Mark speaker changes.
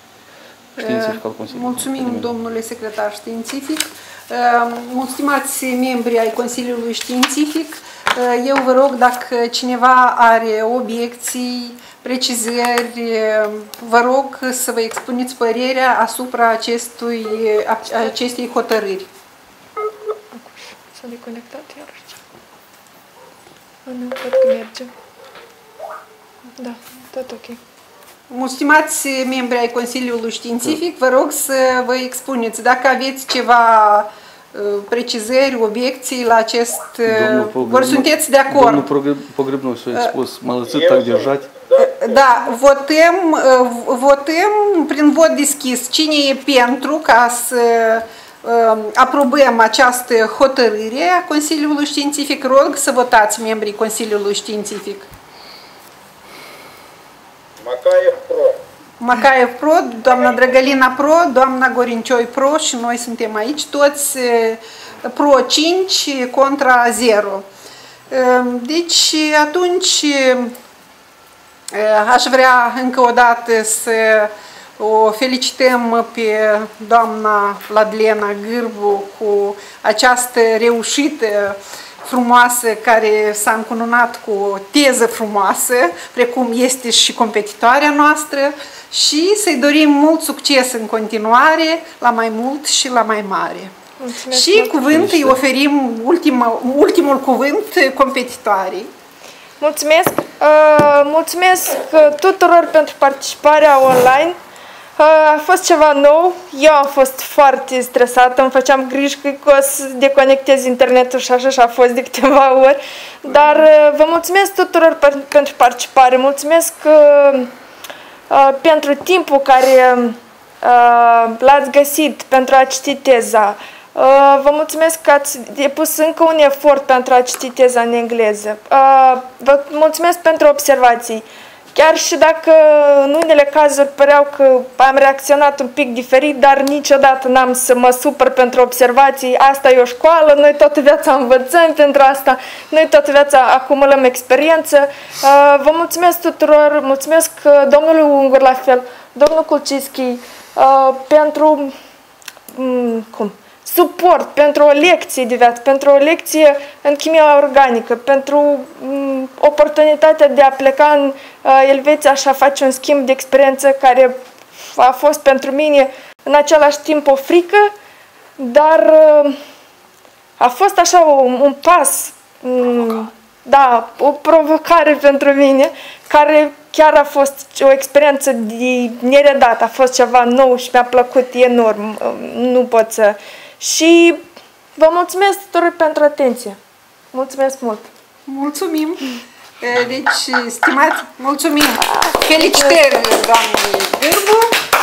Speaker 1: științific al Consiliului.
Speaker 2: Mulțumim, domnule secretar științific. Mulțumați membri ai Consiliului Științific. Eu vă rog, dacă cineva are obiecții, precizări, vă rog să vă expuneți părerea asupra acestui, acestei hotărâri.
Speaker 3: S-a deconectat iarăși. Nu, cred că merge. Da, tot ok.
Speaker 2: Stimați membri ai Consiliului Științific, vă rog să vă expuneți dacă aveți ceva precizări, obiecții la acest... Vor sunteți de acord?
Speaker 1: Domnul Pogrebnoi s-a expus, m-a lăsat angajat.
Speaker 2: Da, votăm, votăm prin vot deschis. Cine e pentru ca să aprobăm această hotărâre a Consiliului Științific? Rog să votați membrii Consiliului Științific.
Speaker 4: Macaev Pro.
Speaker 2: Macaev Pro, doamna Drăgălina Pro, doamna Gorincioi Pro și noi suntem aici, toți Pro 5 contra 0. Deci atunci aș vrea încă o dată să o felicităm pe doamna Vladlena Gârbu cu această reușită frumoasă care s-a încununat cu o teză frumoasă, precum este și competitoarea noastră și să-i dorim mult succes în continuare, la mai mult și la mai mare. Mulțumesc și mult. cuvânt îi oferim ultima, ultimul cuvânt competitoarei.
Speaker 3: Mulțumesc! Uh, mulțumesc tuturor pentru participarea online. A fost ceva nou, eu am fost foarte stresată, îmi făceam griji că o să deconectez internetul și așa și a fost de câteva ori, dar vă mulțumesc tuturor pentru participare, mulțumesc pentru timpul care l-ați găsit pentru a citi teza, vă mulțumesc că ați depus încă un efort pentru a citi teza în engleză, vă mulțumesc pentru observații. Chiar și dacă în unele cazuri păreau că am reacționat un pic diferit, dar niciodată n-am să mă supăr pentru observații. Asta e o școală, noi toată viața învățăm pentru asta, noi toată viața acumulăm experiență. Uh, vă mulțumesc tuturor, mulțumesc uh, domnului Ungur la fel, domnul Kulcischi, uh, pentru mm, cum? Suport pentru o lecție de viață, pentru o lecție în chimia organică, pentru um, oportunitatea de a pleca în uh, Elveția și a face un schimb de experiență care a fost pentru mine în același timp o frică, dar uh, a fost așa un, un pas, um, da, o provocare pentru mine, care chiar a fost o experiență de neredat, a fost ceva nou și mi-a plăcut enorm, nu pot să și vă mulțumesc tuturor pentru atenție. Mulțumesc mult!
Speaker 2: Mulțumim! Deci, stimați, mulțumim! Felicitări, doamne Gârbu!